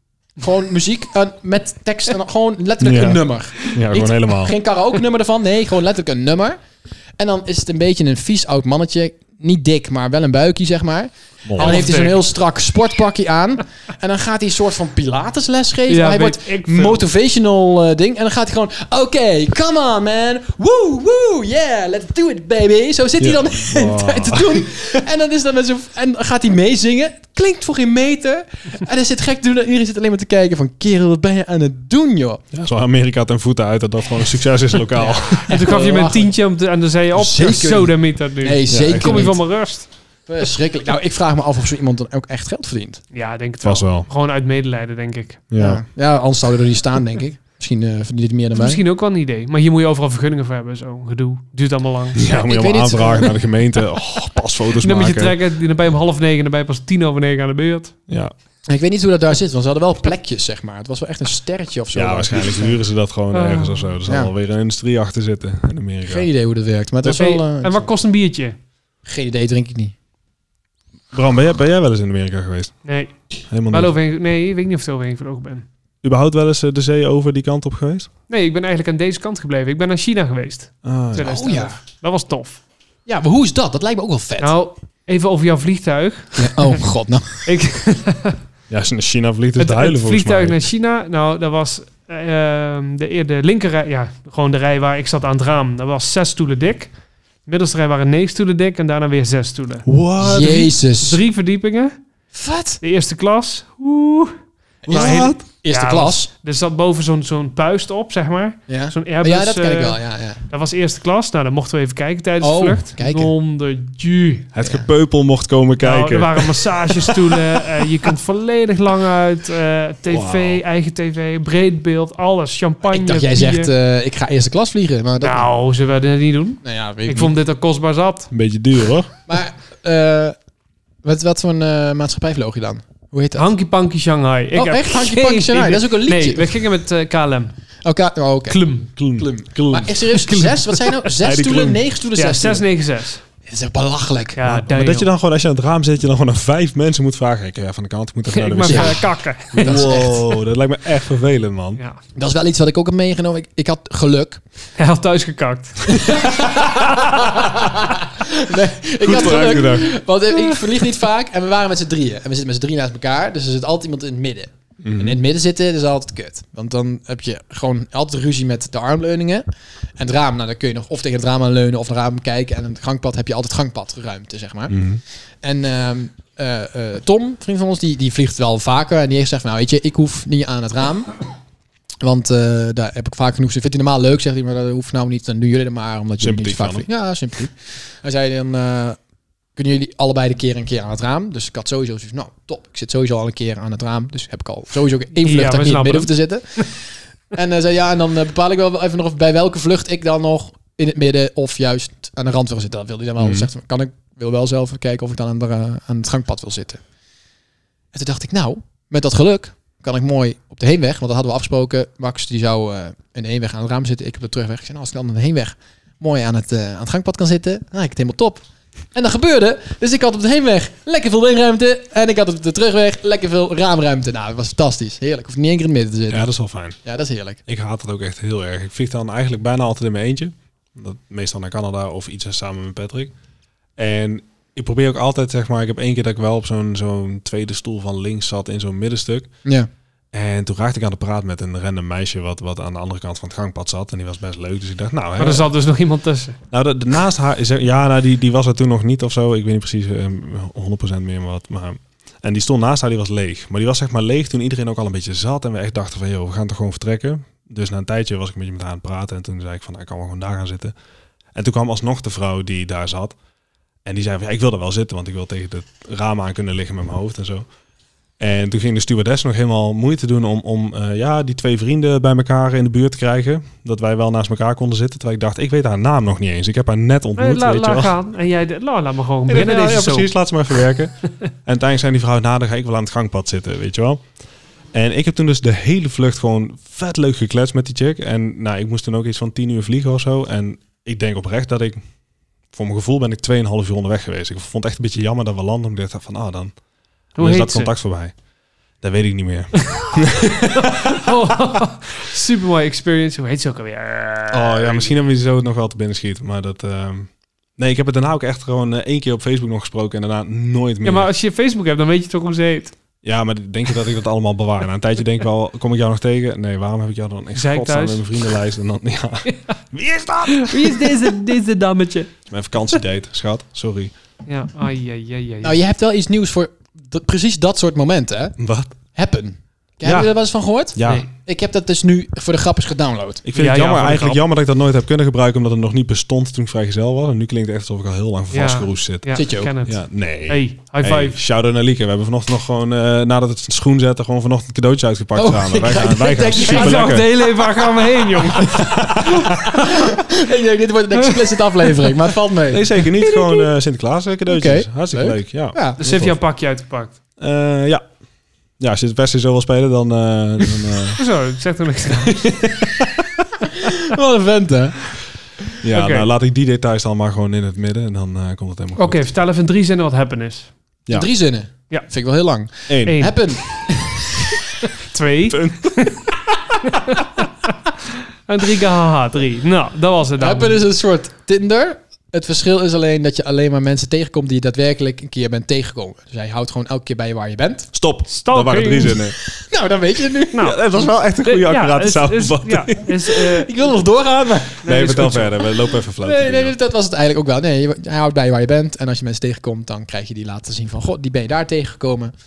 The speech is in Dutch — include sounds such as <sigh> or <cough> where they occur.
Gewoon muziek eh, met tekst. En gewoon letterlijk Ja. een nummer. Ja, Niet- gewoon helemaal. Geen karaoke nummer ervan. Nee, gewoon letterlijk een nummer. En dan is het een beetje een vies oud mannetje. Niet dik, maar wel een buikje, zeg maar. Mooi. En dan heeft hij zo'n dik. heel strak sportpakje aan. En dan gaat hij een soort van Pilatesles geven. Ja, hij weet wordt ik veel. motivational eh, ding. En dan gaat hij gewoon... Oké, come on man. Woo, woo, yeah. Let's do it, baby. Zo zit Ja. hij dan de hele Wow. tijd te doen. En dan, is dat met zo'n- en dan gaat hij meezingen. Het Klinkt voor geen meter. En hij zit gek te doen. En iedereen zit alleen maar te kijken van... Kerel, wat ben je aan het doen, joh? Ja, zo Amerika ten voeten uit dat dat gewoon een succes is lokaal. En toen gaf je me een tientje om te- en dan zei je op. Zeker niet. Zo, dan dat nu. Nee, zeker Kom je niet. van mijn rust? Verschrikkelijk. Nou, ik vraag me af of zo iemand dan ook echt geld verdient. Ja, denk het wel. Vast wel. Gewoon uit medelijden, denk ik. Ja. ja anders zouden er niet staan, denk ik. Misschien eh, verdient het meer dan wij. Misschien ook wel een idee. Maar hier moet je overal vergunningen voor hebben. Zo, gedoe. Duurt allemaal lang. Ja, moet je ik weet allemaal niet. aanvragen naar de gemeente. Oh, pasfoto's Dan moet je maken. trekken. Dan ben je om half negen. Dan ben je pas tien over negen aan de beurt. Ja, Ik weet niet hoe dat daar zit, want ze hadden wel plekjes, zeg maar. Het was wel echt een sterretje of zo. ja waarschijnlijk huren ze dat gewoon Ah. ergens of zo. Er zal Ja. wel weer een industrie achter zitten in Amerika. Geen idee hoe dat werkt, maar het was Hey, wel... eh, en wat kost een biertje? Geen idee, drink ik niet. Bram, ben jij, ben jij wel eens in Amerika geweest? Nee, Helemaal wel niet. overheen, nee, ik weet niet of ik er overheen vlogen ben. Überhaupt wel eens eh, de zee over die kant op geweest? Nee, ik ben eigenlijk aan deze kant gebleven. Ik ben naar China geweest. Ah, ja. 2011. Dat was tof. Oh, Ja, maar hoe is dat? Dat lijkt me ook wel vet. Nou, even over jouw vliegtuig. Ja, oh <laughs> god, nou. Ik, ja, als je naar China vliegt is het, het, huilen het volgens vliegtuig mij. naar China. Nou, dat was eh, ehm, de, eer- de linkerrij. Ja, gewoon de rij waar ik zat aan het raam. Dat was zes stoelen dik. De middelste rij waren negen stoelen dik. En daarna weer zes stoelen. What? Jezus. Ah, Drie verdiepingen. Wat? De eerste klas. Oeh. What? Nou, hele- Eerste Ja, klas. Er zat boven zo'n zo'n puist op, zeg maar. Ja. Zo'n Oh, Airbus. ja, dat ken ik eh, wel, ja. ja. Dat was eerste klas. Nou, dan mochten we even kijken tijdens Oh, de vlucht. kijken. Dondertje. Het gepeupel mocht komen Nou, er kijken. waren massagestoelen. <laughs> eh, je kunt volledig lang uit. eh, tv, Wauw. eigen tv, breed beeld, alles. Champagne, Ik dacht, jij bier. zegt, eh, ik ga eerste klas vliegen. Maar dat, nou, ze werden het niet doen. nou ja, weet Ik ik vond dit al kostbaar zat. Een beetje duur hoor. niet. Maar, eh, wat, wat voor een eh, maatschappij vloog je dan? Hoe heet dat? Hanky Panky Shanghai. Ik oh, heb echt? Hanky geen Panky Shanghai. idee. Dat is ook een Nee, liedje. we gingen met eh, KLM. Oké, oh, oké. Klum. Klum. Klum. Klum. Maar is er eens zes? Wat zijn nou? Zes Heidi stoelen, Klum. negen stoelen, Ja, zes stoelen. 696. Dit is echt belachelijk. Ja, Maar damn. dat je dan gewoon, als je aan het raam zit, je dan gewoon aan vijf mensen moet vragen. Ik ga even aan de kant, ik moet even naar <laughs> <laughs> Ik de mag wc. Ja. eh, kakken. Dat, is echt, Wow, dat lijkt me echt vervelend, man. Ja. dat is wel iets wat ik ook heb meegenomen. Ik, ik had geluk. Hij had thuis gekakt. Nee, ik Goed had vooruit geluk. gedacht. Want ik ik verlieg niet vaak. En we waren met z'n drieën. En we zitten met z'n drieën naast elkaar. Dus er zit altijd iemand in het midden. En in het midden zitten is altijd kut. Want dan heb je gewoon altijd ruzie met de armleuningen. En het raam, nou dan kun je nog of tegen het raam aan leunen of naar het raam kijken. En aan het gangpad heb je altijd gangpadruimte, zeg maar. Mhm. En ehm, eh, eh, Tom, vriend van ons, die, die vliegt wel vaker. En die heeft gezegd van, nou weet je, ik hoef niet aan het raam. Want eh, daar heb ik vaak genoeg zin. Vindt hij normaal leuk, zegt hij, maar dat hoeft nou niet. Dan doen jullie het maar, omdat jullie niet zo vaak Sympathiek vliegen. Ja, sympathiek. Hij zei dan, eh, kunnen jullie allebei de keer een keer aan het raam? Dus ik had sowieso zoiets nou top, ik zit sowieso al een keer aan het raam. Dus heb ik al sowieso één Ja, we vlucht dat ik niet in het snappen midden hoef te zitten. en hij zei, ja, en dan eh, bepaal ik wel even nog of bij welke vlucht ik dan nog in het midden of juist aan de rand wil zitten. Dat wilde hij dan wel. Mhm. Zegt, hij, kan ik wil wel zelf even kijken of ik dan aan, de, eh, aan het gangpad wil zitten. En toen dacht ik, nou, met dat geluk kan ik mooi op de heenweg, want dat hadden we afgesproken. Max die zou eh, in de heenweg aan het raam zitten, ik op de terugweg. Ik zei, nou, als ik dan aan de heenweg mooi aan het, eh, aan het gangpad kan zitten, dan heb ik het helemaal top. En dat gebeurde. Dus ik had op de heenweg lekker veel windruimte. En ik had op de terugweg lekker veel raamruimte. Nou, dat was fantastisch. Heerlijk. Ik hoef niet één keer in het midden Ja, te zitten. dat is wel fijn. Ja, dat is heerlijk. Ik haat dat ook echt heel erg. Ik vlieg dan eigenlijk bijna altijd in mijn eentje. Dat, meestal naar Canada of iets samen met Patrick. En ik probeer ook altijd, zeg maar, ik heb één keer dat ik wel op zo'n zo'n tweede stoel van links zat in zo'n middenstuk. Ja. En toen raakte ik aan de praat met een random meisje wat, wat aan de andere kant van het gangpad zat. En die was best leuk. Dus ik dacht, nou, hè, Maar er zat dus nog iemand tussen. nou de, de- naast haar is er- ja, nou, die, die was er toen nog niet of zo. Ik weet niet precies eh, 100% meer wat. Maar, en die stond naast haar, die was leeg. Maar die was zeg maar leeg toen iedereen ook al een beetje zat. En we echt dachten van, joh, we gaan toch gewoon vertrekken. Dus na een tijdje was ik een beetje met haar aan het praten. En toen zei ik van, nou, ik kan wel gewoon daar gaan zitten. En toen kwam alsnog de vrouw die daar zat. En die zei van, ja, ik wil er wel zitten, want ik wil tegen het raam aan kunnen liggen met mijn hoofd en zo. En toen ging de stewardess nog helemaal moeite doen om, om eh, ja, die twee vrienden bij elkaar in de buurt te krijgen. Dat wij wel naast elkaar konden zitten. Terwijl ik dacht, ik weet haar naam nog niet eens. Ik heb haar net ontmoet, Nee, laat weet je laat wel. gaan. En jij, de- la, laat me gewoon Ik dacht, binnen nou, deze ja, show. precies, laat ze maar even werken. <laughs> en uiteindelijk zijn die vrouw na, dan ga ik wel aan het gangpad zitten, weet je wel. En ik heb toen dus de hele vlucht gewoon vet leuk gekletst met die chick. En nou, ik moest toen ook iets van tien uur vliegen of zo. En ik denk oprecht dat ik, voor mijn gevoel ben ik 2,5 uur onderweg geweest. Ik vond het echt een beetje jammer dat we landen. omdat Ik dacht van, ah, dan, dan Hoe heet is Dus dat ze? contact voorbij. Dat weet ik niet meer. <laughs> Oh, <laughs> supermooie experience. Hoe heet ze ook alweer? Oh ja, misschien hebben we die zo nog wel te binnen schiet. Maar dat... ehm, Nee, ik heb het daarna ook echt gewoon eh, één keer op Facebook nog gesproken en daarna nooit meer. Ja, maar als je Facebook hebt, dan weet je toch hoe ze heet. Ja, maar denk je dat ik dat allemaal bewaar? Na een tijdje denk ik wel, kom ik jou nog tegen? Nee, waarom heb ik jou dan in Zei ik godsnaam in thuis? mijn vriendenlijst? En dan, <laughs> ja. Wie is dat? Wie is deze, deze dammetje? Mijn vakantiedate, schat. Sorry. Ja, ai, ai, ai, ai. Nou, je hebt wel iets nieuws voor dat- precies dat soort momenten, hè? Wat? Happen. Hebben Ja. jullie er wel eens van gehoord? Ja. Nee. Ik heb dat dus nu voor de grap eens <laughs> gedownload. Ik vind Ja, het ja, jammer, voor de grap. eigenlijk jammer dat ik dat nooit heb kunnen gebruiken, omdat het nog niet bestond toen ik vrijgezel was. En nu klinkt het echt alsof ik al heel lang Ja. vastgeroest zit. ja, Zit je ik ook? ken het. Ja, nee. Hey, high five. Hey, shout-out naar Lieke. We hebben vanochtend nog gewoon, eh, nadat het schoen zetten, gewoon vanochtend een cadeautje uitgepakt Oh, samen. Wij <laughs> ik gaan, wij gaan denk- ik Ik dacht super de lekker. hele even, waar gaan we heen, jongen? Ik denk, dit wordt een <laughs> explicit aflevering, maar het valt mee. Nee, zeker niet. Gewoon eh, Sinterklaas eh, cadeautjes. Oké, Hartstikke leuk. leuk. Ja. Ja. Dus heeft jouw pakje uitgepakt. Eh, ja. Ja, als je het beste zo wil spelen, dan... eh, <laughs> dan eh, Zo, ik zeg er niks aan. Wat een vent, hè? ja, Oké. nou, laat ik die details dan maar gewoon in het midden en dan eh, komt het helemaal Oké, goed. vertel even in drie zinnen wat happen is. Ja. Drie zinnen. Ja. Vind ik wel heel lang. Eén. Eén, Happen. twee... en drie haha, drie. Nou, dat was het dan. Happen is een soort Tinder. Het verschil is alleen dat je alleen maar mensen tegenkomt die je daadwerkelijk een keer bent tegengekomen. Dus hij houdt gewoon elke keer bij je waar je bent. <laughs> Stop. Stalking. Dat waren drie zinnen. Nou, dan weet je het nu. <laughs> Nou, Ja, dat was wel <laughs> echt een goede accurate is- is- samenvatting. Ja, <laughs> is, eh, Ik wil nog doorgaan, maar... nee, is vertel goed zo. verder. We lopen even flauw. Nee, nee, dat was het eigenlijk ook wel. Nee, je- hij houdt bij je waar je bent. En als je mensen tegenkomt, dan krijg je die laten zien van... God, die ben je daar tegengekomen.